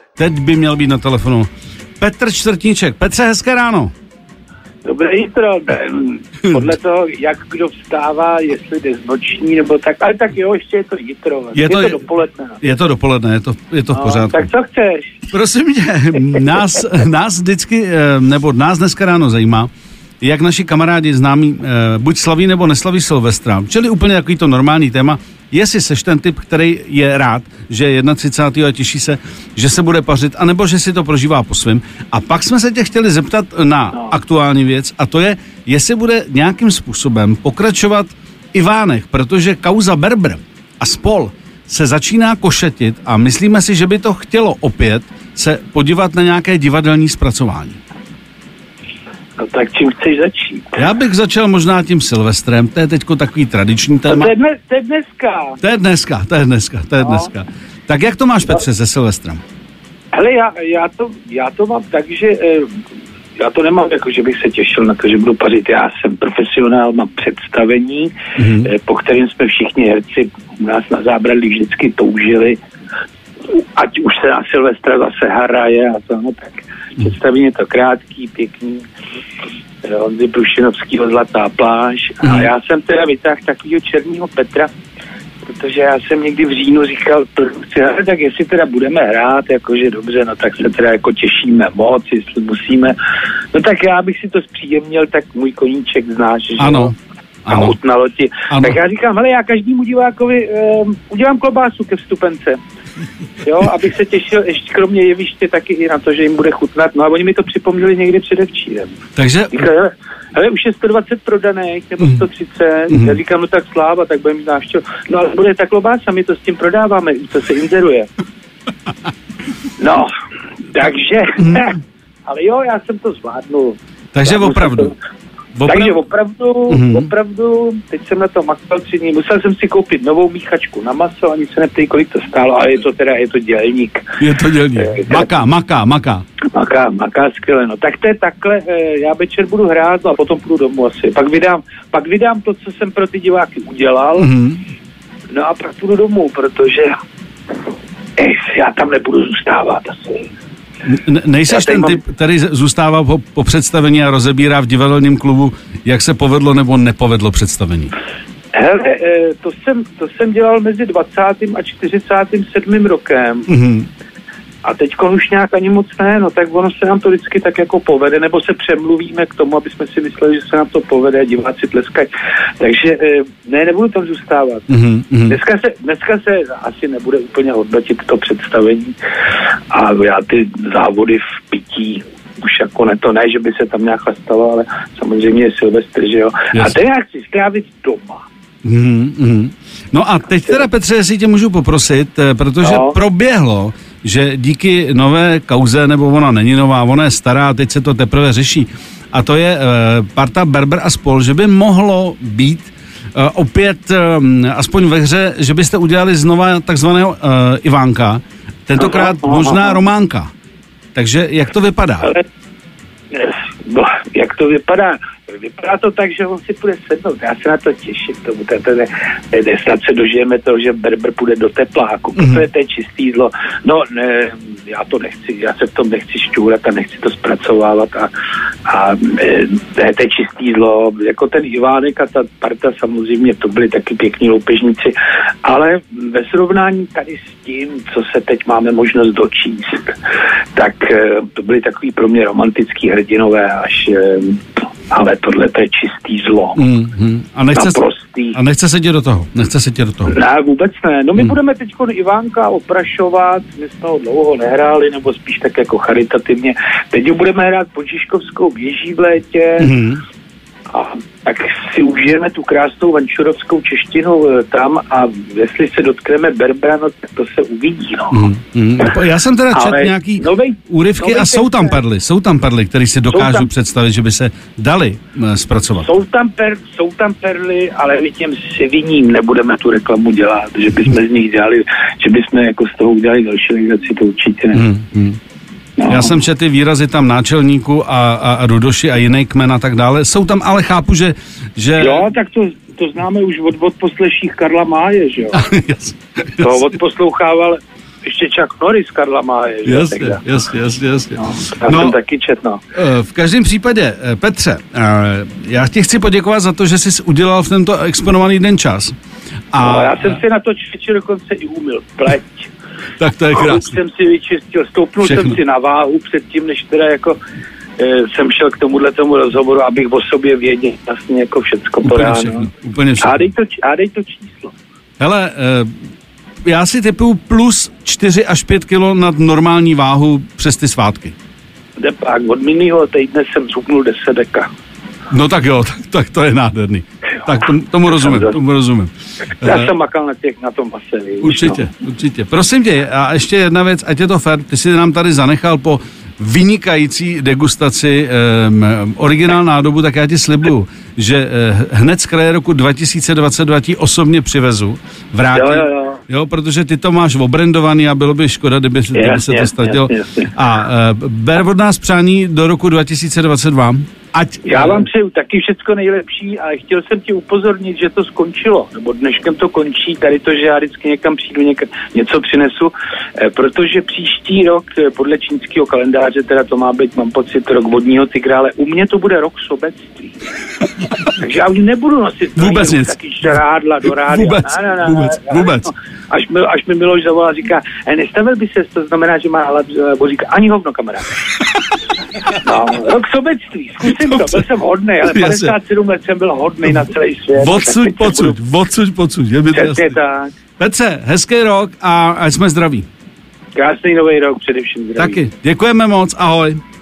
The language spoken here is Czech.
Teď by měl být na telefonu Petr Čtvrtníček. Petře, hezké ráno. Dobré jitro, ten, podle toho, jak kdo vstává, jestli jde z noční nebo tak, ale tak jo, ještě je to jitro, Je je to- to, je to dopoledne. no. Je to dopoledne, je to, je to v No, pořádku. tak co chceš? Prosím tě, nás, nás vždycky, eh, nebo nás dneska ráno zajímá, jak naši kamarádi známí eh, buď slaví nebo neslaví Silvestra, čili úplně takový to normální téma, jestli seš ten typ, který je rád, že je 31. a těší se, že se bude pařit, anebo že si to prožívá po svém. A pak jsme se tě chtěli zeptat na No. aktuální věc, a to je, jestli bude nějakým způsobem pokračovat Ivánek, protože kauza Berber a spol se začíná košetit a myslíme si, že by to chtělo opět se podívat na nějaké divadelní zpracování. No tak čím chceš začít? Já bych začal možná tím Silvestrem, to je teď takový tradiční No, téma. to, je dnes, to je dneska. To je dneska, to je dneska, to je No. dneska. Tak jak to máš, Petře, se Silvestrem? Hele, já, já, to, já to mám tak, že eh, já to nemám jako, že bych se těšil na to, že budu pařit. Já jsem profesionál, mám představení, Mhm. mm-hmm. po kterém jsme všichni herci u nás na zábradlí vždycky toužili. Ať už se na Silvestra zase hraje a to, no tak představení je to krátký, pěkný. eh, Honzy Prušinovskýho Zlatá pláž. A Mhm. já jsem teda vytáhl takového černého Petra, protože já jsem někdy v říjnu říkal produkci, "Ale tak jestli teda budeme hrát, jakože dobře, no tak se teda jako těšíme moc, jestli musíme. No tak já bych si to zpříjemnil, tak můj koníček znáš, že Ano, jo? A ano. chutnalo ti. Ano. Tak já říkám, hele, já každému divákovi um, udělám klobásu ke vstupence. Jo, abych se těšil ještě kromě jeviště taky i na to, že jim bude chutnat. No a oni mi to připomněli někdy předevčírem. Takže Říkali, hele, hele, už je 120 prodaných nebo Mhm. 130. Mhm. Já říkám, no tak sláva, tak budeme mít návštěvu. No ale bude ta klobása, my to s tím prodáváme, to se inzeruje. No, takže, Mhm. ale jo, já jsem to zvládnul. takže Zvládnul jsem opravdu. To. Takže opravdu, Mhm. mm-hmm. opravdu, teď jsem na to makal tři dní, musel jsem si koupit novou míchačku na maso, ani se neptej, kolik to stálo, ale je to teda, je to dělník. Je to dělní. Maká, maká, maká. Maká, maká skvěle, no. Tak to je takhle, eh, já večer budu hrát no a potom půjdu domů asi. Pak vydám, pak vydám to, co jsem pro ty diváky udělal, mm. Mhm. no a pak půjdu domů, protože eh, já tam nebudu zůstávat asi. N- nejseš Já tady ten mám- typ, který zůstává po, po představení a rozebírá v divadelním klubu, jak se povedlo nebo nepovedlo představení. Hele, eh, to jsem, to jsem dělal mezi 20. a 47. rokem. Mhm. A teď už nějak ani moc ne, no tak ono se nám to vždycky tak jako povede, nebo se přemluvíme k tomu, aby jsme si mysleli, že se nám to povede a diváci tleskají. Takže eh, ne, nebudu tam zůstávat. Mhm. Mhm. Dneska se, dneska se asi nebude úplně hodnotit to představení a já ty závody v pití už jako ne, to ne, že by se tam nějak stalo, ale samozřejmě je Silvestr, že jo. A Jasně. to já chci strávit doma. Mhm, mhm. No a teď teda, Petře, jestli tě můžu poprosit, eh, protože No. proběhlo, že díky nové kauze, nebo ona není nová, ona je stará, teď se to teprve řeší, a to je eh, parta Berber a spol, že by mohlo být eh, opět eh, aspoň ve hře, že byste udělali znova takzvaného Ivánka, tentokrát možná. Románka. Takže jak to vypadá? No, jak to vypadá? Vypadá to tak, že on si půjde sednout. Já se na to těším. Tomu, to, to, to, to, snad se dožijeme toho, že Berber půjde do tepláku, Mhm. protože to je čistý zlo. No, ne, já to nechci, já se v tom nechci šťůrat a nechci to zpracovávat a, a eh, to, je, čistý zlo. Jako ten Ivánek a ta parta samozřejmě, to byli taky pěkní loupežníci, ale ve srovnání tady s tím, co se teď máme možnost dočíst, tak eh, to byly takový pro mě romantický hrdinové až, eh, ale tohle to je čistý zlo. Mhm. A, nechce, Naprostý. a nechce se tě do toho, nechce se tě do toho. Ne, vůbec ne. No my Hmm. budeme teď Ivánka oprašovat, my jsme ho dlouho nehráli, nebo spíš tak jako charitativně. Teď ho budeme hrát pod Žižkovskou věží v létě Mhm. A tak si užijeme tu krásnou vančurovskou češtinu eh, tam a jestli se dotkneme Berbra, no tak to se uvidí, no. Mhm. Mhm. Já jsem teda čet Ale nějaký novej- úryvky novej a jsou tam text, perly, jsou tam perly, které si dokážu tam- představit, že by se dali eh, zpracovat. Jsou tam, per, jsou tam perly, ale my těm seviním nebudeme tu reklamu dělat, že bychom z nich dělali, že bychom jako z toho udělali další legraci, to určitě ne. Hmm, hmm. No. Já jsem četl ty výrazy tam náčelníku a, a, a Rudoši a jiný kmen a tak dále. Jsou tam, ale chápu, že... že... Jo, tak to, to známe už od, od posleších Karla Máje, že jo. Jasně, To odposlouchával, ještě Chuck Norris Karla má. Je, že? Jasně, Tak- jasně, jasně, jasně. No, já No. jsem taky čet, no. Eh, V každém případě, eh, Petře, eh, já ti chci poděkovat za to, že jsi udělal v tento exponovaný den čas. A no já jsem si na to čeče dokonce i umil pleť. tak to je krásné. jsem si vyčistil, stoupnul Všechno. jsem si na váhu předtím, než teda jako e, jsem šel k tomuhle tomu rozhovoru, abych o sobě věděl vlastně jako všecko Úplně poráno. všechno, úplně všechno. A dej to, a dej to číslo. Hele, eh, já si typuju plus 4 až 5 kilo nad normální váhu přes ty svátky. Jde pak, od minulého týdne jsem zhubnul 10 deka. No tak jo, tak, tak to je nádherný. Tak tomu, tomu rozumím, tomu rozumím. Já Eh, jsem makal na, těch, na tom mase, víš, Určitě, No. určitě. Prosím tě, a ještě jedna věc, ať je to fér, ty si nám tady zanechal po vynikající degustaci um, originál nádobu, tak já ti slibuju, že uh, hned z kraje roku 2022 ti osobně přivezu, vrátím, Jo, jo, jo. jo, protože ty to máš obrendovaný a bylo by škoda, kdyby, kdyby Jasně, se to ztratilo. jasně, jasně. A uh, ber od nás přání do roku 2022, ať... Já vám přeju taky všecko nejlepší a chtěl jsem ti upozornit, že to skončilo, nebo dneškem to končí, tady to, že já vždycky někam přijdu, někam, něco přinesu, eh, protože příští rok, eh, podle čínského kalendáře, teda to má být, mám pocit, rok vodního tygra, ale u mě to bude rok sobectví. Takže já už nebudu nosit Vůbec taky- nic. taky šrádla do rádia. Vůbec, vůbec, vůbec. Až mi, až mi Miloš zavolá, říká, e, nestavil by se, to znamená, že má hlad, říká, ani hovno, kamarád. No, rok sobectví, zkusím to, byl jsem hodnej, ale Jasně. 57 let jsem byl hodnej na celý svět. Odsuď, pocud, budu- odsuď, pocud. Je mi to jasný. Tak. Petře, hezký rok a ať jsme zdraví. Krásný nový rok především. Zdraví. Taky. Děkujeme moc, ahoj.